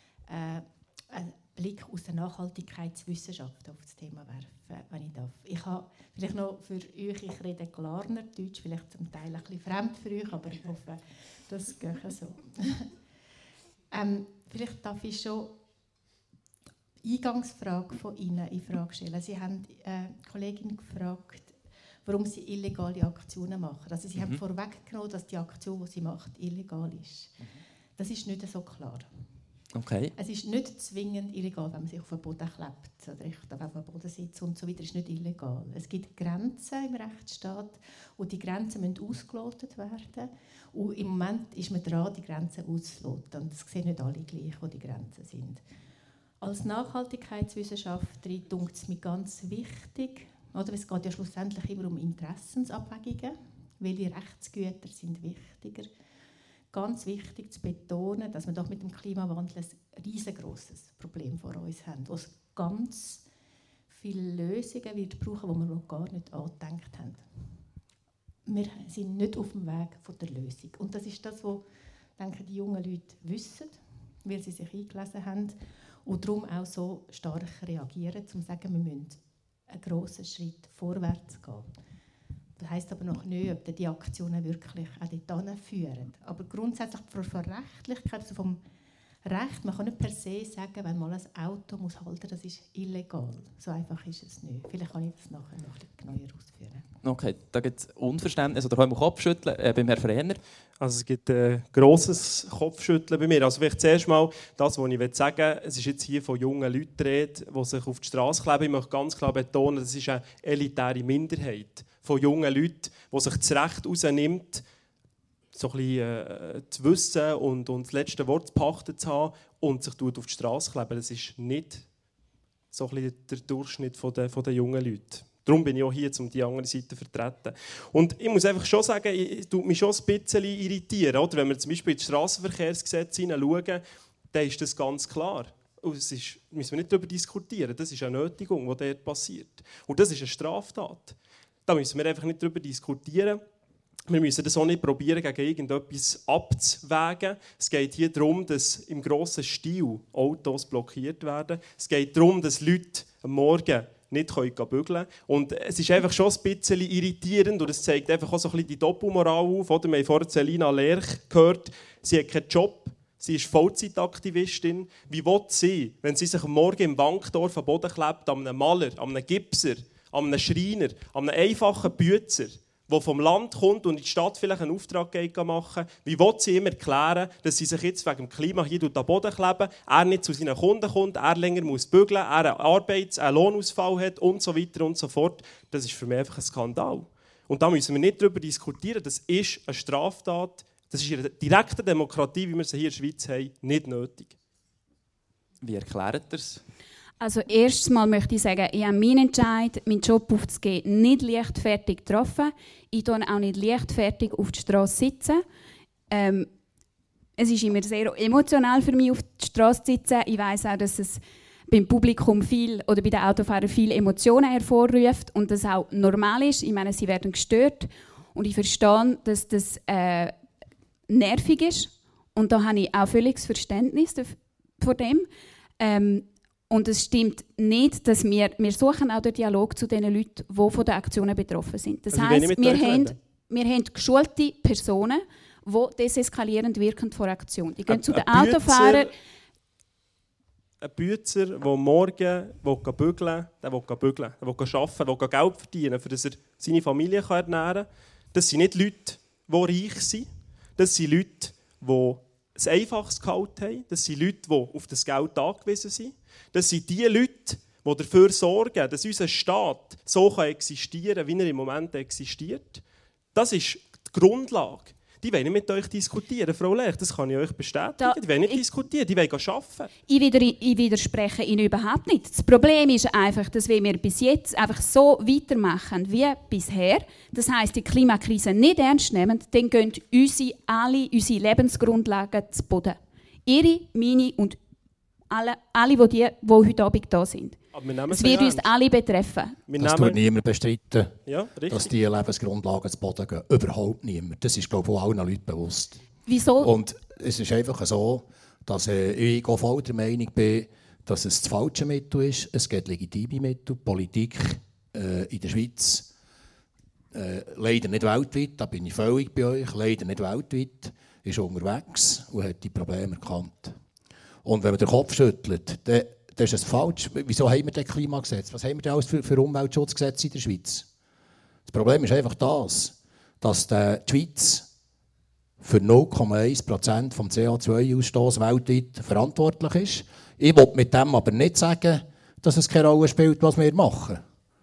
äh, einen Blick aus der Nachhaltigkeitswissenschaft auf das Thema werfen, wenn ich darf. Ich habe vielleicht noch für euch, ich rede Klarner Deutsch, vielleicht zum Teil ein bisschen fremd für euch, aber ich hoffe, das geht so. ähm, vielleicht darf ich schon die Eingangsfrage von Ihnen in Frage stellen. Sie haben äh, die Kollegin gefragt, warum sie illegale Aktionen machen. Also sie mhm. haben vorweggenommen, dass die Aktion, die sie macht, illegal ist. Mhm. Das ist nicht so klar. Okay. Es ist nicht zwingend illegal, wenn man sich auf den Boden klebt oder ich auf dem Boden sitzt und so weiter. ist nicht illegal. Es gibt Grenzen im Rechtsstaat und die Grenzen müssen ausgelotet werden. Und im Moment ist man dran, die Grenzen auszuloten. Und es sehen nicht alle gleich, wo die Grenzen sind. Als Nachhaltigkeitswissenschaftlerin dunkt es mir ganz wichtig, oder? Es geht ja schlussendlich immer um Interessensabwägungen. Welche Rechtsgüter sind wichtiger? Ganz wichtig zu betonen, dass wir doch mit dem Klimawandel ein riesengroßes Problem vor uns haben, wo es ganz viele Lösungen wird brauchen, die wir noch gar nicht angedenkt haben. Wir sind nicht auf dem Weg von der Lösung. Und das ist das, was denke, die jungen Leute wissen, weil sie sich eingelesen haben und darum auch so stark reagieren, um zu sagen, wir müssen einen grossen Schritt vorwärts gehen. Das heisst aber noch nicht, ob die Aktionen wirklich auch dorthin führen. Aber grundsätzlich von der Rechtlichkeit, also vom Recht, man kann nicht per se sagen, wenn man ein Auto muss halten das ist illegal. So einfach ist es nicht. Vielleicht kann ich das nachher noch genauer ausführen. Okay, da gibt es Unverständnis. Oder können wir Kopfschütteln äh, beim Herrn Frenner? Also es gibt ein äh, grosses Kopfschütteln bei mir. Also vielleicht zuerst mal das, was ich sagen will. Es ist jetzt hier von jungen Leuten rede, die sich auf die Straße kleben. Ich möchte ganz klar betonen, das ist eine elitäre Minderheit von jungen Leuten, die sich das Recht rausnimmt, so ein bisschen, äh, zu wissen und, und das letzte Wort zu pachten zu haben und sich auf die Straße kleben. Das ist nicht so ein bisschen der Durchschnitt der, der jungen Leute. Darum bin ich auch hier, um die andere Seite zu vertreten. Und ich muss einfach schon sagen, ich tut mich schon ein bisschen irritieren. Oder? Wenn wir zum Beispiel ins Straßenverkehrsgesetz hineinschauen, dann ist das ganz klar. Und es ist, müssen wir nicht darüber diskutieren. Das ist eine Nötigung, die dort passiert. Und das ist eine Straftat. Da müssen wir einfach nicht darüber diskutieren. Wir müssen das auch nicht probieren, gegen irgendetwas abzuwägen. Es geht hier darum, dass im grossen Stil Autos blockiert werden. Es geht darum, dass Leute am Morgen nicht bügeln können. Und es ist einfach schon ein bisschen irritierend und es zeigt einfach auch so ein bisschen die Doppelmoral auf. Oder? Wir haben vorhin Selina Lerch gehört, sie hat keinen Job, sie ist Vollzeitaktivistin. Wie will sie, wenn sie sich am Morgen im Bankdorf am Boden klebt, an einem Maler, an einem Gipser, an einem Schreiner, an einem einfachen Bützer, der vom Land kommt und in die Stadt vielleicht einen Auftrag geht machen wie will sie ihm erklären, dass sie sich jetzt wegen dem Klima hier am Boden kleben, er nicht zu seinen Kunden kommt, er länger muss bügeln, er einen Arbeits-, einen Lohnausfall hat und so weiter und so fort. Das ist für mich einfach ein Skandal. Und da müssen wir nicht darüber diskutieren, das ist eine Straftat, das ist in einer direkten Demokratie, wie wir sie hier in der Schweiz haben, nicht nötig. Wie erklärt ihr es? Also erstes Mal möchte ich sagen, ich habe meinen Entscheid, meinen Job aufzugeben, nicht leichtfertig getroffen. Ich tue auch nicht leichtfertig auf der Straße sitzen. Ähm, es ist immer sehr emotional für mich, auf der Straße zu sitzen. Ich weiß auch, dass es beim Publikum viel oder bei den Autofahrern viele Emotionen hervorruft und das auch normal ist. Ich meine, sie werden gestört und ich verstehe, dass das äh, nervig ist und da habe ich auch völliges Verständnis vor dem. Ähm, und es stimmt nicht, dass wir, wir suchen auch den Dialog zu den Leuten, die von den Aktionen betroffen sind. Das also heisst, wir haben, wir haben geschulte Personen, die deseskalierend wirken vor Aktion. Die gehen ein, zu den Autofahrern. Ein Bützer, der morgen will bügeln der will bügeln, der will arbeiten, der will Geld verdienen, damit er seine Familie ernähren kann. Das sind nicht Leute, die reich sind. Das sind Leute, die ein einfaches Gehalt haben. Das sind Leute, die auf das Geld angewiesen sind. Das sind die Leute, die dafür sorgen, dass unser Staat so existieren kann, wie er im Moment existiert. Das ist die Grundlage. Die wollen nicht mit euch diskutieren, Frau Lech, das kann ich euch bestätigen. Da, die wollen nicht ich, diskutieren, die wollen arbeiten. Ich, wieder, ich widerspreche Ihnen überhaupt nicht. Das Problem ist einfach, dass wenn wir bis jetzt einfach so weitermachen wie bisher, das heißt die Klimakrise nicht ernst nehmen, dann gehen unsere, alle unsere Lebensgrundlagen zu Boden. Ihre, meine und alle, alle die, die, heute Abend da sind. Es wird uns alle betreffen. Wir das tut niemand bestreiten, ja, dass diese Lebensgrundlagen zu Boden gehen. Überhaupt niemand. Das ist, glaube ich, allen Leuten bewusst. Wieso? Und es ist einfach so, dass äh, ich voll der Meinung bin, dass es das falsche Mittel ist. Es gibt legitime Mittel. Politik äh, in der Schweiz, äh, leider nicht weltweit, da bin ich völlig bei euch, leider nicht weltweit, ist unterwegs und hat die Probleme erkannt. Und wenn man den Kopf schüttelt, dann, dann ist es falsch. Wieso haben wir das Klimagesetz? Was haben wir denn alles für, für Umweltschutzgesetze in der Schweiz? Das Problem ist einfach das, dass die Schweiz für 0,1% vom CO2-Ausstoß weltweit verantwortlich ist. Ich will mit dem aber nicht sagen, dass es keine Rolle spielt, was wir machen.